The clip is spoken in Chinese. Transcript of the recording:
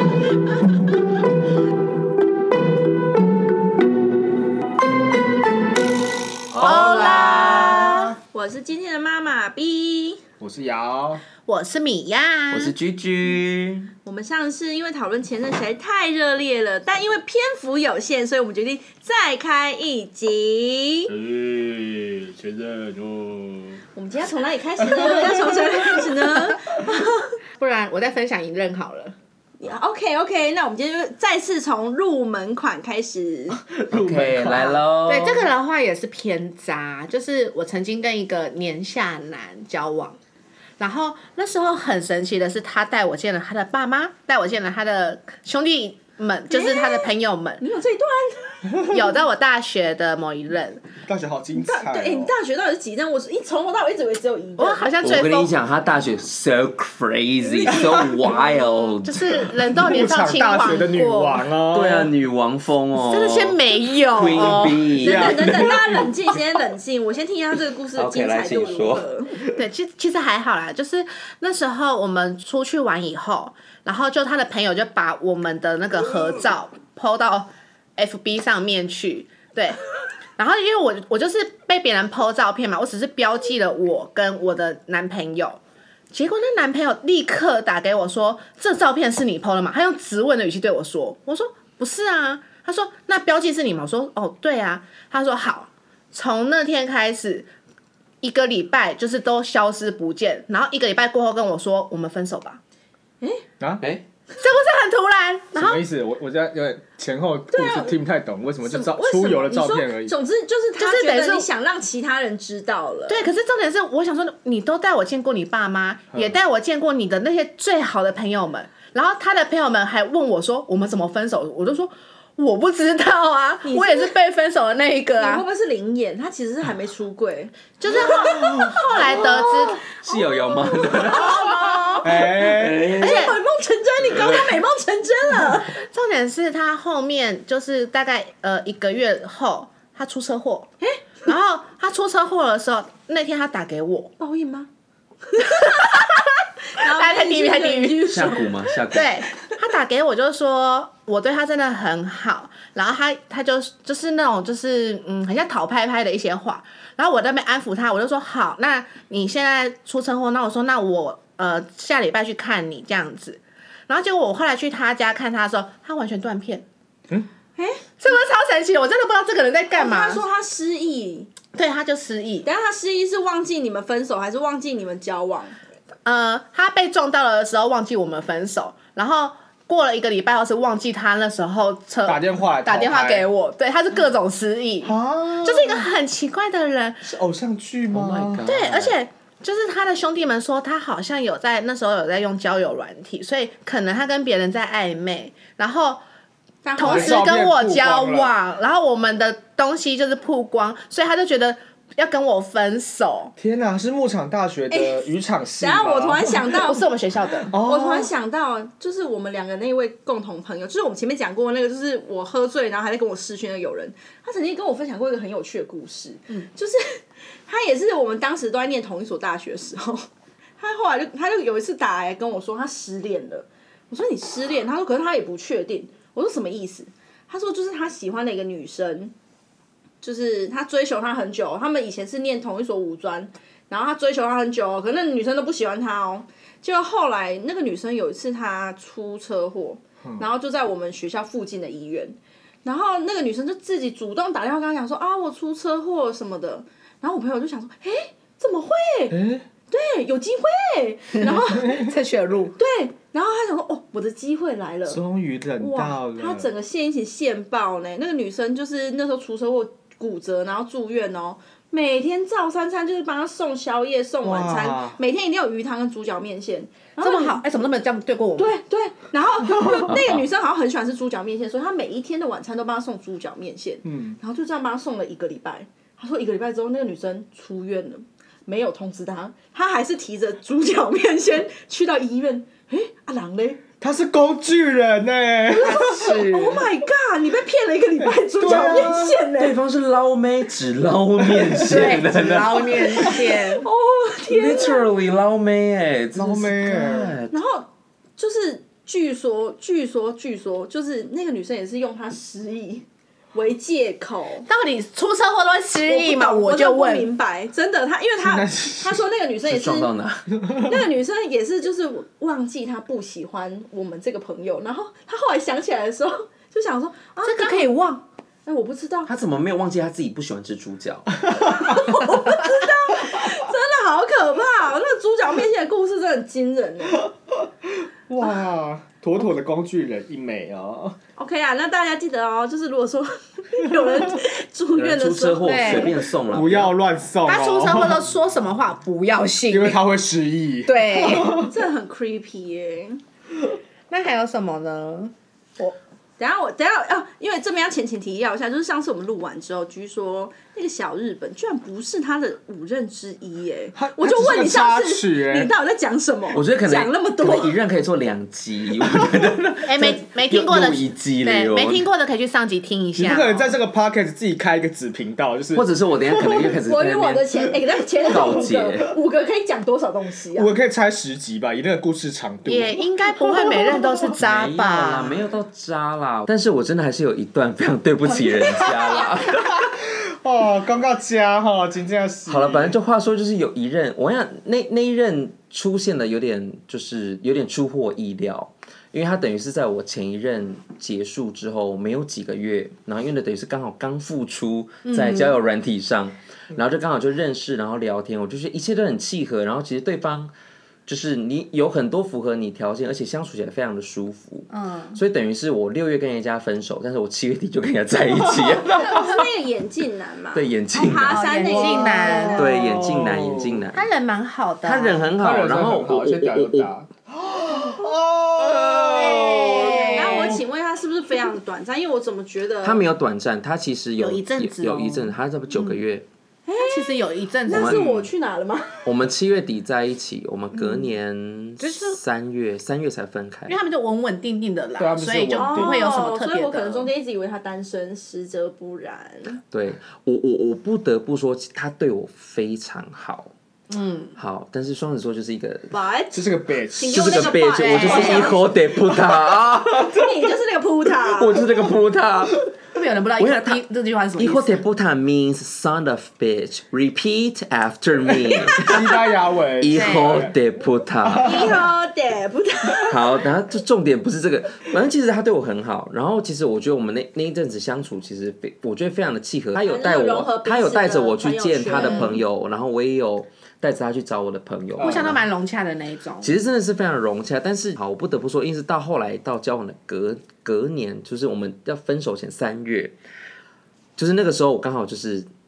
欧啦，我是今天的妈妈 B，我是瑶，我是米娅，我是居居，我们上次因为讨论前任实在太热烈了，但因为篇幅有限，所以我们决定再开一集。哎，前任哦，我们今天要从哪里开始呢？ 要从谁开始呢不然我再分享一任好了。 ？OK OK，那我们今天就再次从入门款开始。 OK，来喽。对这个的话也是偏渣，就是我曾经跟一个年下男交往，然后那时候很神奇的是，他带我见了他的爸妈，带我见了他的兄弟们，就是他的朋友们。 你有这一段？有在我大学的某一任，大学好精彩、哦。对，欸你大学到底是几任？我是一从头到尾一直以为只有一哎我个。好像最我跟疯你，讲，他大学 so crazy, so wild，就是人到年少场轻大学狂的女过，王哦，对啊，，女王风哦，真的先没有 Queen 哦。 B，对啊等等等，大家冷静，先冷静。我先听一下这个故事的 OK，精彩来度请如说何。对，其其实还好啦，就是那时候我们出去玩以后，然后就他的朋友就把我们的那个合照 PO 到 FB 上面去，对。 然后因为我我就是被别人 PO 照片嘛，我只是标记了我跟我的男朋友。结果那男朋友立刻打给我说：“这照片是你 PO 的吗？”他用质问的语气对我说：“我说不是啊。”他说：“那标记是你吗？”我说：“哦，对啊。”他说：“好，从那天开始，一个礼拜就是都消失不见，然后一个礼拜过后跟我说我们分手吧，啊，哎，是不是很突然？什然后么意思？我我在有点前后故事听不太懂，为什么就照啊为什出么游的你照说片而已？总之就是他就是觉等于得是你想让其他人知道了。对，可是重点是，我想说，你都带我见过你爸妈，也带我见过你的那些最好的朋友们，然后他的朋友们还问我说我们怎么分手，我就说我不知 道啊，是我也是被分手的那一个你会啊不，会是灵眼？他其实是还没出柜， 就是后后来得知， 是有有吗？哎，哎而且美梦成真，你刚刚美梦成真 了。重点是他后面就是大概呃一个月后，他出车祸，然后他出车祸的时候，那天他打给我，报应吗？ 然后来来你来你继续下说蛊吗？下蛊。对他打给我就说我对他真的很好，然后他他就就是那种就是嗯，很像讨拍拍的一些话，然后我在那边安抚他，我就说好，那你现在出车祸，那我说那我呃下礼拜去看你这样子，然后结果我后来去他家看他的时候，他完全断片，嗯，哎是不是超神奇的？我真的不知道这个人在干嘛。他说他失忆，对，他就失忆，等一下他失忆是忘记你们分手，还是忘记你们交往？呃，他被撞到了的时候忘记我们分手，然后过了一个礼拜后是忘记他那时候车打电话来打电讨话拍给我，对，他是各种失忆，嗯啊，就是一个很奇怪的人，是偶像剧 Oh 吗 my god！对，而且。就是他的兄弟们说，他好像有在那时候有在用交友软体，所以可能他跟别人在暧昧，然后但后同来时跟我交往，然后我们的东西就是曝光，所以他就觉得要跟我分手。天哪，是牧场大学的渔场系哎等一吗。下我突然想到不，是我们学校的，哦，我突然想到，就是我们两个那一位共同朋友，就是我们前面讲过那个，就是我喝醉然后还在跟我视讯的友人，他曾经跟我分享过一个很有趣的故事，就是 他也是我们当时都在念同一所大学的时候，他后来就他就有一次打来跟我说他失恋了，我说你失恋，他说可是他也不确定，我说什么意思？他说就是他喜欢的一个女生，就是他追求她很久，他们以前是念同一所五专，然后他追求她很久，哦可是那女生都不喜欢他哦。就后来那个女生有一次她出车祸，嗯然后就在我们学校附近的医院，然后那个女生就自己主动打电话跟他讲说啊我出车祸什么的，然后我朋友就想说诶，怎么会？哎，对，有机会。然后 在雪路，对，然后他想说哦我的机会来了，终于等到哇了，，他整个县一起线爆呢。那个女生就是那时候出车祸骨折，然后住院哦。每天照三餐，就是帮她送宵夜、送晚餐哇，每天一定有鱼汤跟猪脚面线。然这后么女好，哎、怎么那么这样对过我 们？对对，然后 那个女生好像很喜欢吃猪脚面线，所以她每一天的晚餐都帮她送猪脚面线，嗯，然后就这样帮她送了一个礼拜。她说一个礼拜之后，那个女生出院了，没啊有通知她，她还是提着猪脚面线去到医院。诶，阿郎嘞，他是工具人呢、 是 Oh my god！你被骗了一个礼拜，主角啊变现呢、对方是捞妹，只捞面线的对，呢捞面线，哦天！ ，literally 捞妹哎，真捞的是妹哎 God 然后就是据说，据说，据说，就是那个女生也是用她失忆为借口。到底出车祸都会失忆嘛？我不懂我就不问，明白，真的，她因为她那 她说那个女生也是是撞到哪？那个女生也是，就是忘记她不喜欢我们这个朋友，然后她后来想起来的时候，就想说啊，这个可以忘，哎，我不知道，他怎么没有忘记他自己不喜欢吃猪脚？真的好可怕、哦！那个猪脚面线的故事真的很惊人呢。哇，妥妥的工具人一枚哦。 OK 啊，那大家记得哦，就是如果说 有人有住院人的出时车候祸，，对随便送了，不要乱送、哦。他出车祸都说什么话不要信 因？为他会失忆。，啊对，这很 creepy 耶、那还有什么呢？等一下我等一下哦，因为这边要前情提要一下，就是上次我们录完之后，据说那个小日本居然不是他的五任之一耶他，我就问你上他只是个插曲次耶你到底在讲什么？我觉得可能讲那么多可，能一任可以做两集，我觉得哎，没没听过的，又一集对，了，没听过的可以去上集听一你下不哦。可能在这个 podcast 自己开一个子频道，就是或者是我等一下可能又开始在我那与我的边前哎，那前任告五诫个，五个可以讲多少东西啊我？可以拆十集吧，以那个故事长度。也应该不会每任都是渣没有啦，吧？没有到渣啦，但是我真的还是有一段非常对不起人家啦。哦，刚到家哈，今天要洗好了，反正就话说，就是有一任，我想那那一任出现的有点就是有点出乎我意料，因为他等于是在我前一任结束之后没有几个月，然后因为等于是刚好刚复出在交友软体上，嗯然后就刚好就认识，然后聊天，我就是一切都很契合，然后其实对方。就是你有很多符合你条件，而且相处起来非常的舒服，嗯，所以等于是我六月跟人家分手，但是我七月底就跟人家在一起， 不哦是那个眼镜男嘛？对眼镜男爬山那个哦眼镜男对眼镜男，眼镜男，他人蛮好的，啊他人很哦他好，人真的然很后好我而且打就我打。哦，然后我请问他是不是非常短暂？因为我怎么觉得他没有短暂，他其实有有一阵子哦嗯有一阵子，他差不多九个月。其实有一阵子那是我们我去哪了吗？我们七月底在一起，我们隔年嗯就是三月三月才分开因为。他们就稳稳定定的对他啦，们是所以就稳不定会有什么特哦所别以我可能中的。间一直以为他单身，实则不然。对我我我不得不说，他对我非常好，嗯，好，但是双子座就是一个。 But 这是个 bitch，请就用是那个个 bitch，吧哎我就是一口得扑他啊，你就是那个扑他， 我就是这个扑他。会不会有人不知道我想一这句话是什么一意口思？得扑他 means son of bitch. Repeat after me. 西班 牙文。一口得扑他。一喝得不 他。好，然后就重点不是这个，反正其实他对我很好，然后其实我觉得我们那那一阵子相处，其实非我觉得非常的契合。他有带啊反正有融合我，彼此的他有带着我去见朋友圈他的朋友，然后我也有带着他去找我的朋友。互相都蛮融洽的那一种。其实真的是非常融洽，但是好，我不得不说，因为是到后来到交往的隔隔年，就是我们要分手前三月，就是那个时候我刚好就是